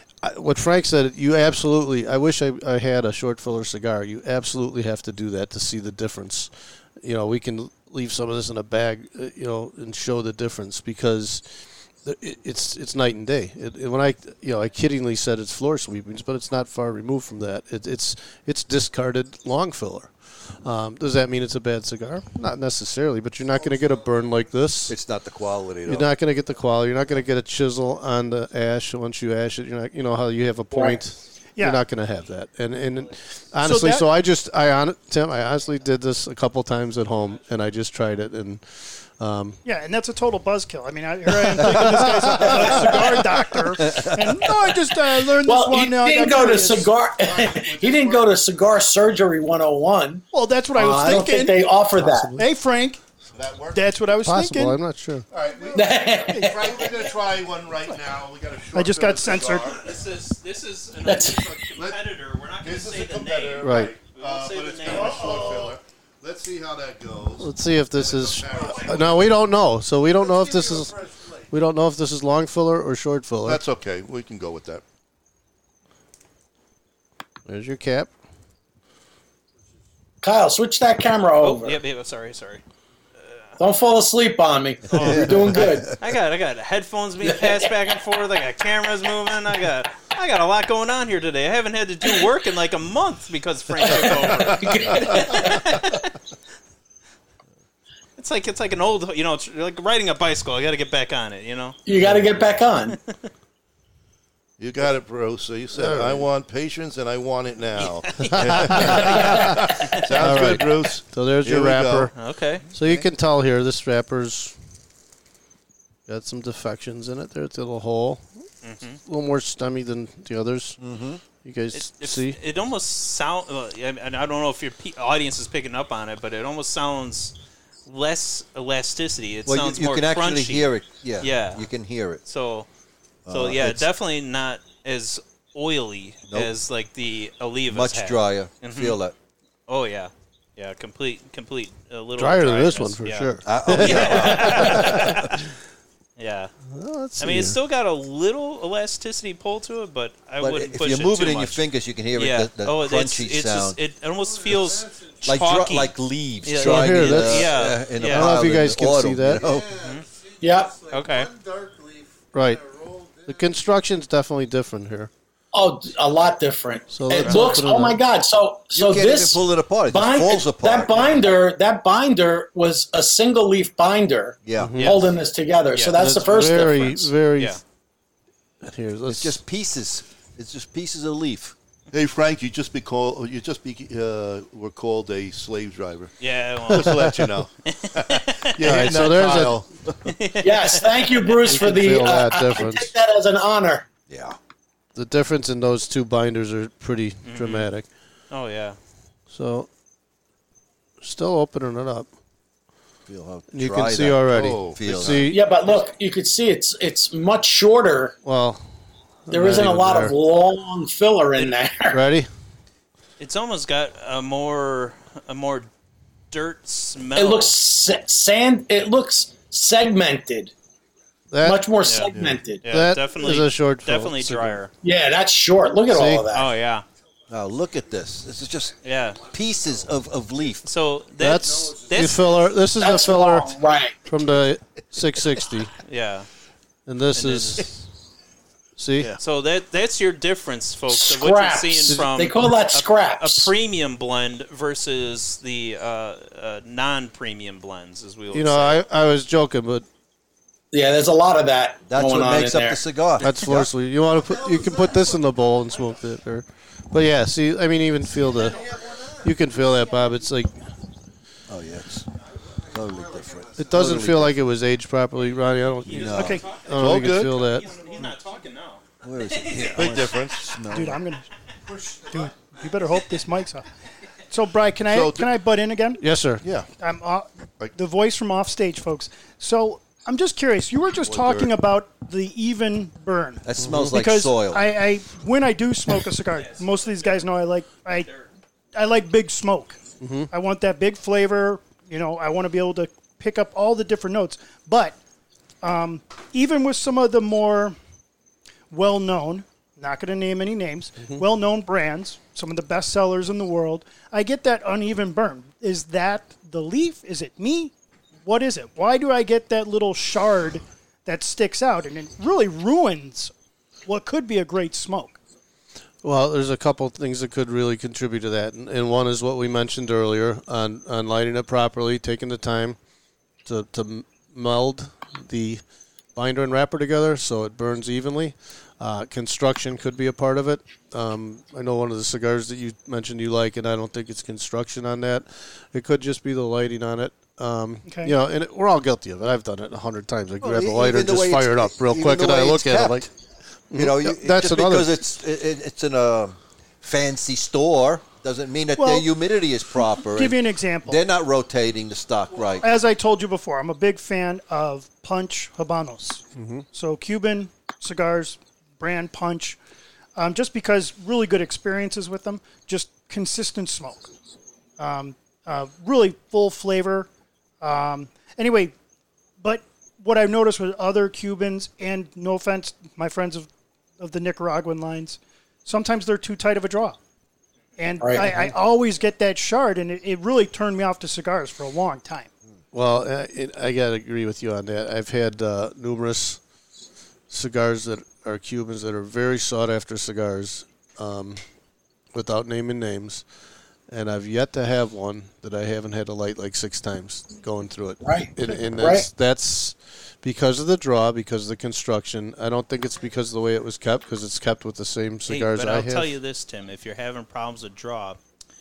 I- what Frank said, you absolutely. I wish I, I had a short filler cigar. You absolutely have to do that to see the difference. You know, we can leave some of this in a bag. uh, You know, and show the difference because the- it- it's it's night and day. It, it- when I you know I kiddingly said it's floor sweepings, but it's not far removed from that. It, it's it's discarded long filler. Um, does that mean it's a bad cigar? Not necessarily, but you're not going to get a burn like this. It's not the quality. Though. you're not going to get the quality. You're not going to get a chisel on the ash once you ash it. You're not, you know how you have a point. Yeah. You're not going to have that. And and honestly, so, that- I just I on Tim, I honestly did this a couple times at home, and I just tried it, and um, Yeah, and that's a total buzzkill. I mean, I, here I am thinking this guy's a, a cigar doctor, and no, I just uh, learned this Well, one. he now I didn't got go to curious." cigar. he didn't go to cigar surgery 101. Well, that's what I Uh, was I don't thinking. think they offer that. hey, Frank, That work? that's what I was possible. thinking. I'm not sure. All right, we, hey, Frank, we're gonna try one right now. We got a short I just bit got of cigar. censored. This is this is an That's- competitor. We're not going to This say is a the competitor, name. Right. We won't Uh, say but the it's name. kind of a short filler. Let's see how that goes. Let's see if this is. No, we don't know. So we don't know if this is. We don't know if this is long filler or short filler. That's okay. We can go with that. There's your cap. Kyle, switch that camera over. Oh, yep, yep. Sorry, sorry. Don't fall asleep on me. Oh. You're doing good. I got I got headphones being passed back and forth. I got cameras moving. I got I got a lot going on here today. I haven't had to do work in like a month because Frank took over. it's like it's like an old you know it's like riding a bicycle. I got to get back on it. You know. You got to get back on. You got it, Bruce. So you said, I want patience and I want it now. Sounds good, Bruce. So there's Here your we go. wrapper. Okay. So you can tell here, this wrapper's got some defections in it. There's a little hole. It's Mm-hmm. a little more stemmy than the others. Mm-hmm. You guys It, it, see? it almost sounds, and I don't know if your pe- audience is picking up on it, but it almost sounds less elasticity. It Well, sounds you, you more can actually crunchy. hear it. Yeah, Yeah. you can hear it. So, so Uh, yeah, it's- definitely not as oily Nope. as like the Olivas. Much had. drier. Mhm. Feel that. Oh yeah, yeah, complete, complete, a little Drier than this one dryness. for Yeah. sure. Uh, oh, yeah. Yeah, Well, let's I mean, it's see. still got a little elasticity pull to it, but I but wouldn't if push you move it, too it, in your much. fingers, you can hear yeah. it. The, the oh, it's, crunchy it's sound. just it almost feels like dro- chalky. like leaves Yeah. Oh, drying Here, in, that's- uh, Yeah. uh, in a Yeah. I don't know if pile you in guys can see autumn, you that. know? Yep. okay. Right. The construction's definitely different here. Oh, d- a lot different. So it let's looks. open it Oh my up. God. So so you can't this even pull it apart. It just bind- falls That apart. binder. That binder was a single leaf binder. Yeah. Yeah. Holding this together. So that's the first very, difference. Very, Yeah. Here, let's It's just pieces. It's just pieces of leaf. Hey, Frank, you just be called. You just be uh, were called a slave driver. Yeah. Just Well, to let you know. yeah. right, hitting that so there's a- pile. yes. Thank you, Bruce, for the. feel Uh, that I- I difference. take that as an honor. Yeah. the difference in those two binders are pretty Mm-hmm. dramatic. oh yeah. So, still opening it up. Feel how And you dry can see that already. Oh, feels. see, Yeah, but look, you could see it's it's much shorter. well, There not isn't a even lot of there. long filler in there. ready? It's almost got a more a more dirt smell. It looks se- sand. It looks segmented, That, much more segmented. yeah, that definitely is a short fill. definitely It's a- drier. Yeah, that's short. Look at See? all of that. Oh yeah, Now look at this. This is just yeah. pieces of, of leaf. So that, That's, that's the filler. This is the That's filler long, right? from the 660, yeah. and this And then is see. So that that's your difference, folks, of Scraps. what you're seeing from they call that a scraps. premium blend versus the uh, uh, non-premium blends, as we would You know, I, I was joking, but yeah, there's a lot of that That's going what on makes in up there. the cigar. that's forceful. You want to put you can put this in the bowl and smoke it, or but yeah, see, I mean, even feel the you can feel that, Bob. It's like Oh yes. Totally different. it doesn't Totally feel like it was aged properly, Ronnie. I don't, No. Okay, I don't know if you can good. feel that. say. He's not talking now. Where is it? Here, Big I wanna difference. smell dude, it. I'm gonna. Dude, you better hope this mic's up. So, Brian, can I So- can I butt in again? Yes, sir. Yeah. I'm off, Like- the voice from off stage, folks. So I'm just curious. You were just talking about the even burn. That smells like because soil. I, I when I do smoke a cigar, most of these guys know I like I I like big smoke. Mm-hmm. I want that big flavor. You know, I want to be able to pick up all the different notes. But um, even with some of the more well known, not going to name any names, Mm-hmm. well known brands, some of the best sellers in the world, I get that uneven burn. Is that the leaf? Is it me? What is it? Why do I get that little shard that sticks out and it really ruins what could be a great smoke? Well, there's a couple things that could really contribute to that, and, and one is what we mentioned earlier on, on lighting it properly, taking the time to, to m- meld the binder and wrapper together so it burns evenly. Uh, construction could be a part of it. Um, I know one of the cigars that you mentioned you like, and I don't think it's construction on that. It could just be the lighting on it. Um, Okay. You know, and it, we're all guilty of it. I've done it a hundred times. I Well, grab a e- lighter, even the just way fire it it's- up real even quick, the and I way look it's at it kept. like, "Mm, You know, you, that's just another- because it's it, it's in a fancy store doesn't mean that Well, their humidity is proper. Give you an and example. They're not rotating the stock right. As I told you before, I'm a big fan of Punch Habanos. So Cuban cigars, brand Punch, um, just because really good experiences with them, just consistent smoke, um, uh, really full flavor. Um, anyway, but what I've noticed with other Cubans, and no offense, my friends of, of the Nicaraguan lines, sometimes they're too tight of a draw. And Right. I, I always get that shard, and it, it really turned me off to cigars for a long time. Well, I, it, I gotta agree with you on that. I've had uh, numerous cigars that are Cubans that are very sought after cigars, um, without naming names, and I've yet to have one that I haven't had a light like six times going through it. Right. and, and Right. that's that's because of the draw, because of the construction. I don't think it's because of the way it was kept, because it's kept with the same Hey, cigars but I I'll have. tell you this, Tim. If you're having problems with draw,